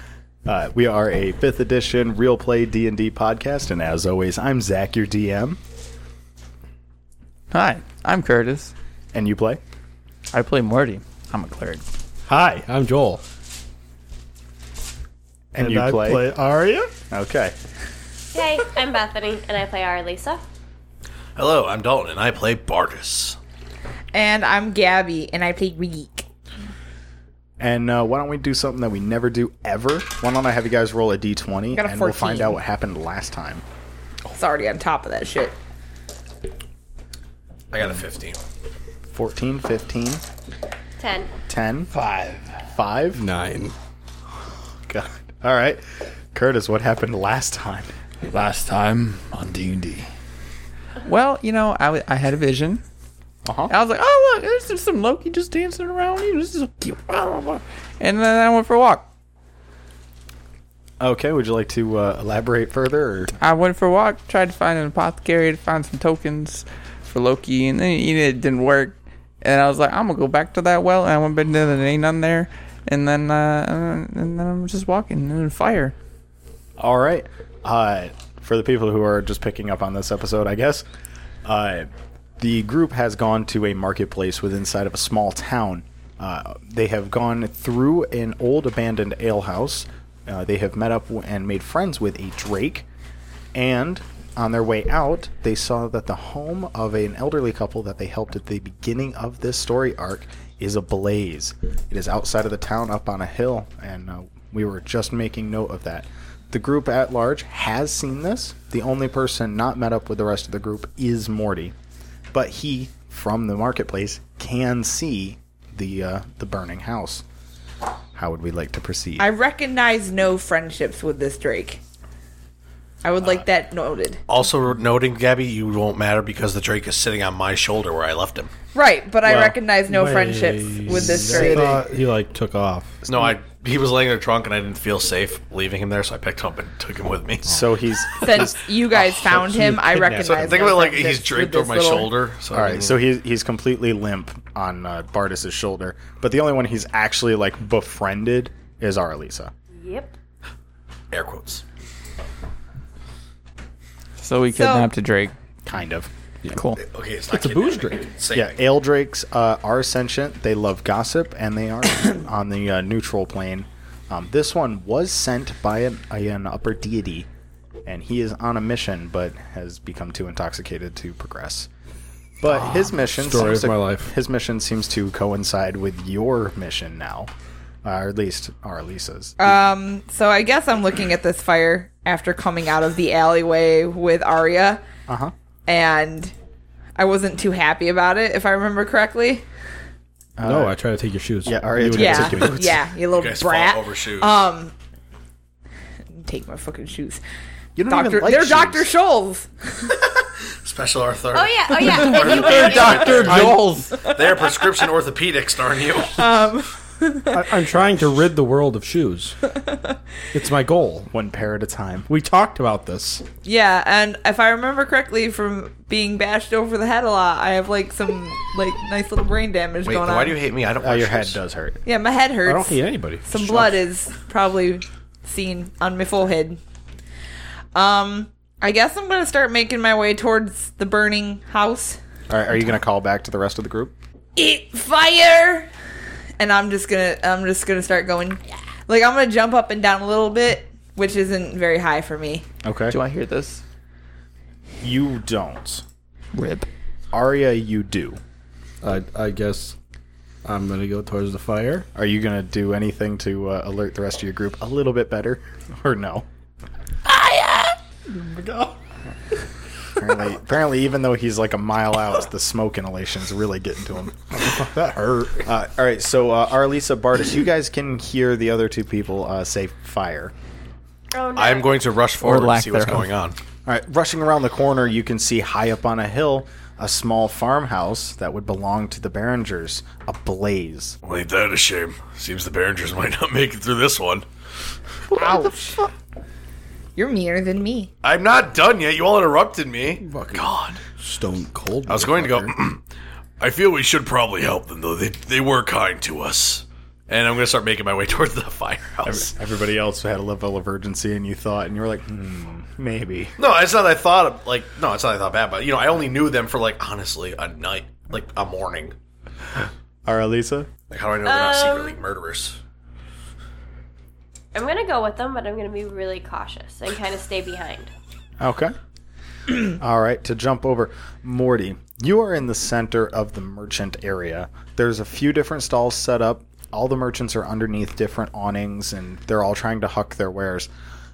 Uh, we are a fifth edition real play D and D podcast, and as always, I'm Zach, your DM, Hi, I'm Curtis. and you play. I play Morty. I'm a cleric. Hi, I'm Joel. and, you I play. Arya. Okay, Hey, I'm Bethany, and I play our Lisa. Hello, I'm Dalton, and I play Bartis. And I'm Gabby, and I play Reek. and uh, why don't we do something that we never do ever? Why don't I have you guys roll a d20, got a and we'll find 14. out what happened last time. It's already on top of that shit. I got a 15. 14, 15, Ten. 10, Five. 5. Nine. God. All right, Curtis, what happened last time? Last time on D&D. Well, you know, I, w- I had a vision. Uh-huh. I was like, oh, look, there's just some Loki just dancing around. You know, This is so cute. Blah, blah, blah. And then I went for a walk. Okay, would you like to uh, elaborate further? Or? I went for a walk, tried to find an apothecary to find some tokens for Loki, and then you know, it didn't work. And I was like, I'm going to go back to that well. And I went back there, and there ain't none there. And then, uh, and then I'm just walking, and then fire. All right. Uh, for the people who are just picking up on this episode, I guess, uh, the group has gone to a marketplace within inside of a small town. Uh, they have gone through an old abandoned alehouse. Uh, they have met up w- and made friends with a drake. And on their way out, they saw that the home of an elderly couple that they helped at the beginning of this story arc is ablaze. It is outside of the town up on a hill, and uh, we were just making note of that. The group at large has seen this. The only person not met up with the rest of the group is Morty, but he, from the marketplace, can see the uh, the burning house. How would we like to proceed? I recognize no friendships with this Drake. I would like that noted. Also, noting, Gabby, you won't matter because the Drake is sitting on my shoulder where I left him. Right, but I recognize no friendships with this I Drake. thought he like took off. No, I he was laying there drunk, and I didn't feel safe leaving him there, so I picked him up and took him with me. so So, he's Since you guys found him, I recognize. think no of it like friendships he's with draped this over my little- shoulder. So All right, so Mm-hmm. he's he's completely limp on uh, Bartis's shoulder, but the only one he's actually like befriended is Aralisa. Yep. air quotes. So we kidnapped a Drake. Kind of. Cool. Okay, it's not It's a booze drink. Yeah, ale drakes uh, are sentient. They love gossip, and they are on the uh, neutral plane. Um, this one was sent by an, a- an upper deity, and he is on a mission, but has become too intoxicated to progress. But his mission Ah, story seems of to- my life. His mission seems to coincide with your mission now, uh, or at least Aralisa's. Um, so I guess I'm looking at this fire after coming out of the alleyway with Arya, uh huh. and I wasn't too happy about it, if I remember correctly. no, I Uh, tried to take your shoes. yeah, Arya You would tried to have take your Yeah, taken it. yeah, you little You guys brat. fall over shoes. Um, take my fucking shoes. You don't Doctor, even like they're shoes. Doctor Scholes. Special Arthur. Oh yeah. Oh yeah. And you- and you- Dr. Joel's. They're prescription orthopedics, darn you. I, I'm trying to rid the world of shoes. it's my goal. One pair at a time. We talked about this. Yeah, and if I remember correctly from being bashed over the head a lot, I have like some like nice little brain damage Wait, going on. why do you hate me? I don't. Oh, wear your shoes. head does hurt. yeah, my head hurts. I don't hate anybody. some blood is probably seen on my forehead. Um, I guess I'm gonna start making my way towards the burning house. All right, are you going to call back to the rest of the group? eat fire and i'm just gonna i'm just gonna start going like i'm gonna jump up and down a little bit which isn't very high for me Okay. Do I hear this? You don't. Rip. Arya, you do. I, I guess I'm gonna go towards the fire. Are you going to do anything to uh, alert the rest of your group a little bit better, or no? Apparently, apparently, even though he's like a mile out, the smoke inhalation's really getting to him. that hurt. Uh, all right, so uh, Arlisa Bartis, you guys can hear the other two people uh, say fire. Oh no. I am going to rush forward and lack see what's thereof. going on. All right, rushing around the corner, you can see high up on a hill a small farmhouse that would belong to the Berengers ablaze. Well, ain't that a shame? Seems the Barringers might not make it through this one. Ouch! you're meaner than me I'm not done yet. You all interrupted me. God. Stone cold. I was going to go. I feel we should probably help them though. They they were kind to us, and I'm gonna start making my way towards the firehouse. Everybody else had a level of urgency, and you thought, and you were like, hmm, maybe. No, it's not that I thought of- like no, it's not that I thought bad, but you know, I only knew them for like honestly a night, like a morning. All right, Lisa. Like how do I know they're not secretly murderers? I'm gonna go with them, but I'm gonna be really cautious and kind of stay behind. Okay. All right, to jump over, Morty, you are in the center of the merchant area. There's a few different stalls set up. All the merchants are underneath different awnings and they're all trying to huck their wares.